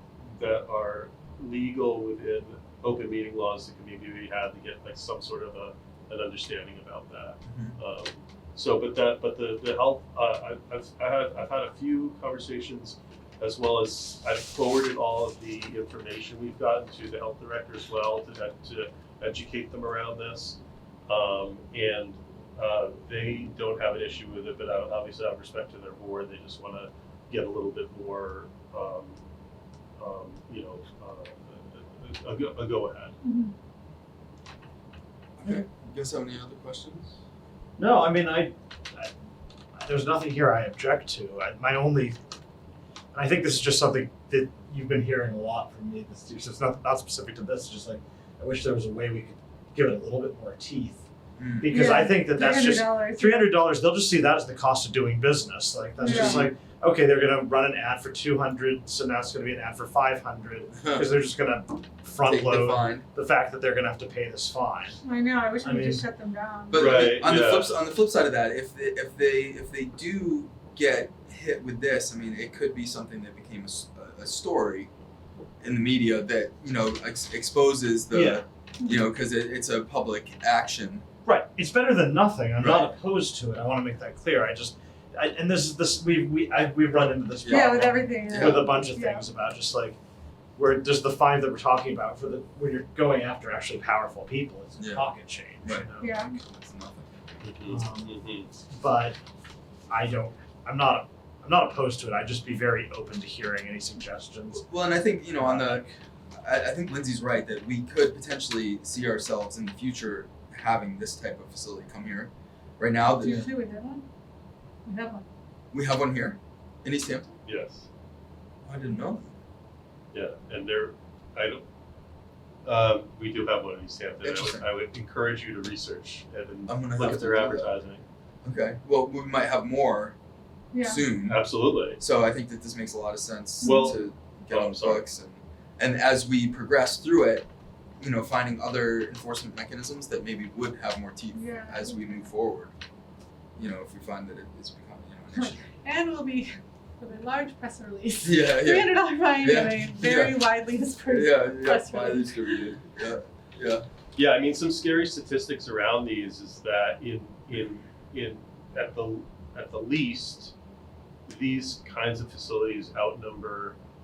that are legal within open meeting laws that can maybe be had to get like some sort of a an understanding about that. mm-hmm. Um, so, but that, but the, the health, uh, I, I've, I had, I've had a few conversations as well as I've forwarded all of the information we've gotten to the health director as well to, to educate them around this. Um, and, uh, they don't have an issue with it, but I- obviously out of respect to their board, they just wanna get a little bit more, um, um, you know, uh, a, a- a, go- a go ahead. Mhm. Okay. You guys have any other questions? No, I mean, I, I there's nothing here I object to. I, my only, and I think this is just something that you've been hearing a lot from me. This so it's not not specific to this. It's just like I wish there was a way we could give it a little bit more teeth Mm. because I Yeah, think that that's just $300. three hundred dollars. They'll just see that as the cost of doing business. Like that's just Yeah. like okay, they're gonna run an ad for two hundred, so now it's gonna be an ad for five hundred because they're just gonna front Take the load fine. the fact that they're gonna have to pay this fine. I know, I wish I we could just mean- shut them down. But Right, on the yeah. flip s- on the flip side of that, if they, if they if they do get hit with this, I mean, it could be something that became a s- a, a story in the media that you know ex- exposes the Yeah. you know because it, it's a public action. Right. It's better than nothing. I'm not opposed to it. I want to make that clear. I just, I, and this is this we we I, we've run into this Yeah, problem with everything, yeah. with a bunch of Yeah. things about just like where there's the fine that we're talking about for the when you're going after actually powerful people. It's Yeah. a pocket change. you Right. know? Yeah. It's nothing. Mhm. Mhm. But I don't. I'm not. I'm not opposed to it. I'd just be very open to hearing any suggestions. Well, and I think you know on the, I, I think Lindsay's right that we could potentially see ourselves in the future having this type of facility come here. Right now, Do you the, see we did one? We have one. we have one here in East Hampton. Yes. I didn't know. Yeah, and there, I don't, um, we do have one in East Hampton. I Interesting. would, I would encourage you to research and I'm gonna look have at to their do that. advertising. Okay. Well, we might have more Yeah. soon. Absolutely. So I think that this makes a lot of sense Well- to get Oh, on I'm the sorry. books and and as we progress through it, you know, finding other enforcement mechanisms that maybe would have more teeth Yeah. as we move forward. You know, if we find that it is becoming you know, an And we'll be with a large press release. issue. yeah, Three yeah. hundred dollar fine Yeah. and a very widely dispersed. Yeah, yeah, press why release. these are you- yeah, Yeah, I mean, some scary statistics around these is that in, in, in, at the, at the least, these kinds of facilities outnumber,